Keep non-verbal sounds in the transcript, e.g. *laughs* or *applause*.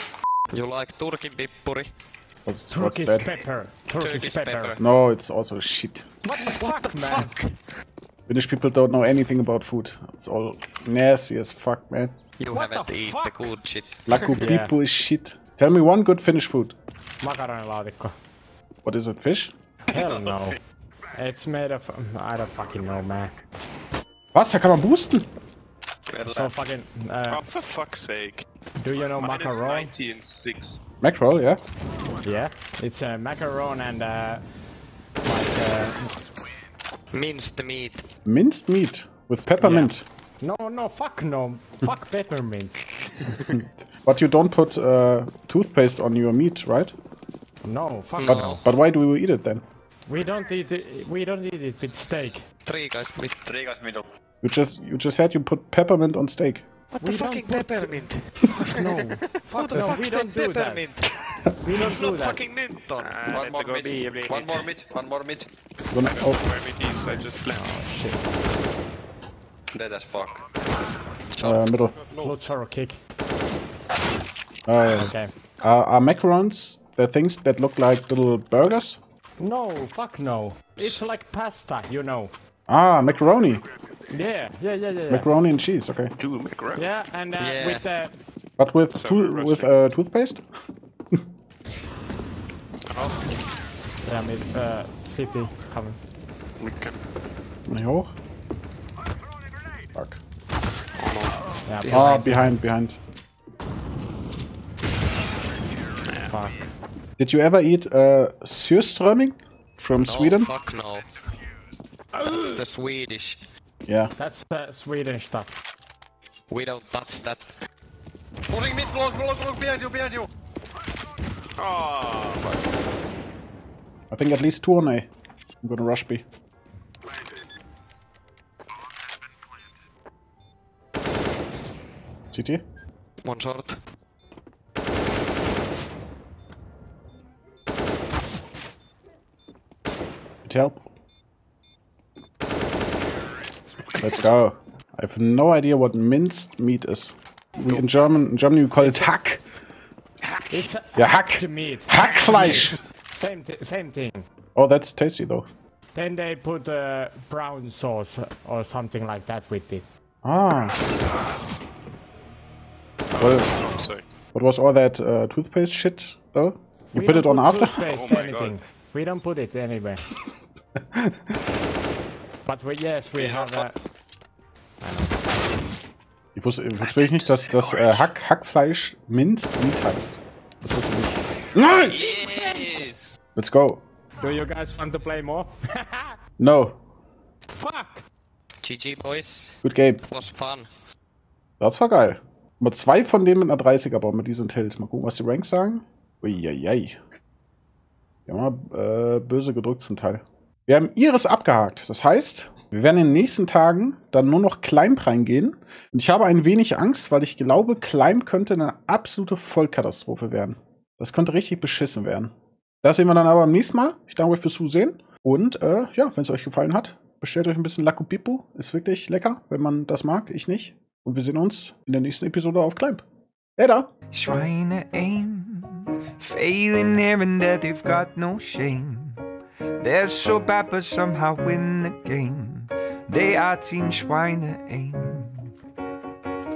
You like Turkin pippuri? What's, what's Turkish that? pepper. Turkish, Turkish pepper. pepper. No, it's also shit. What the fuck, man? Finnish people don't know anything about food. It's all nasty as fuck, man. You What haven't the eaten the good shit. Laku *laughs* Yeah. Pipu is shit. Tell me one good Finnish food. Makaronilaatikko. What is it, fish? Hell *laughs* no. It's made of... I don't fucking know, man. Was? Da kann man boosten? So fucking... Uh, Oh, for fuck's sake. do you know Minus macaron? 90 and 6. Mackerel, yeah? Yeah. It's a macaron and uh, like uh, Minced meat. Minced meat with peppermint. no no fuck no fuck *laughs* peppermint. *laughs* But you don't put uh, toothpaste on your meat, right? No fuck No. no. But why do we eat it then? We don't eat it. We don't eat it with steak. Three guys mid. Three guys middle. You just you just said you put peppermint on steak. What We the fucking peppermint? *laughs* No *laughs* fuck the no. fuck We don't do that. *laughs* We don't It's do not that. fucking Newton. Ah, One let's more mid. B, B, One more mid. One more mid. Gonna- I don't oh, know where it is, I just plant. Dead as fuck. uh, middle. Lutsaro kick. Uh, Okay. are, are macarons the things that look like little burgers? No fuck no. It's like pasta, you know. Ah, macaroni. Yeah yeah yeah yeah. Yeah, Macaroni and cheese. Okay, Do macaroni. yeah and uh, Yeah. with the but with So too- with rushing. uh, toothpaste. yeah with uh, city coming. We can. Nicht hoch. Fuck. Yeah. Ah, behind, behind. Fuck. Did you ever eat uh, Surströmming from No, Sweden? fuck no. That's the Swedish. Yeah. That's the Swedish stuff. We don't touch that. Pulling mid, block, block, block, behind you, behind you. Oh, I think at least two on A. I'm gonna rush B. CT? One short. Help? Let's go. I have no idea what minced meat is. We, in German, in Germany we call it Hack. It's uh, Yeah, Hack. meat. Hackfleisch. Same th- same thing. Oh, that's tasty though. Then they put uh, brown sauce or something like that with it. Ah, Well, Oh, what was all that uh, toothpaste shit, though? You We put it on put after? toothpaste Oh my anything. We don't put it anywhere. *laughs* but we, yes, we have a... Ich wusste, ich wusste nicht, dass das äh, Hack, Hackfleisch Minced Meat heißt. Das wusste ich nicht. Nice! Yes! Let's go. Do you guys want to play more? *laughs* No. Fuck! GG, boys. Good game. Was fun. Das war geil. Mal zwei von denen mit einer 30er bauen, mit diesen Tilt. Mal gucken, was die Ranks sagen. Uiuiui. Wir haben mal äh, böse gedrückt zum Teil. Wir haben Iris abgehakt. Das heißt, wir werden in den nächsten Tagen dann nur noch Climb reingehen. Und ich habe ein wenig Angst, weil ich glaube, Climb könnte eine absolute Vollkatastrophe werden. Das könnte richtig beschissen werden. Das sehen wir dann aber beim nächsten Mal. Ich danke euch fürs Zusehen. Und äh, ja, wenn es euch gefallen hat, bestellt euch ein bisschen Lakupipu. Ist wirklich lecker, wenn man das mag. Ich nicht. Und wir sehen uns in der nächsten Episode auf Climb. Later! To aim, failing here and there, they've got no shame. They're so bad, but somehow win the game. They are Team Schweine aim.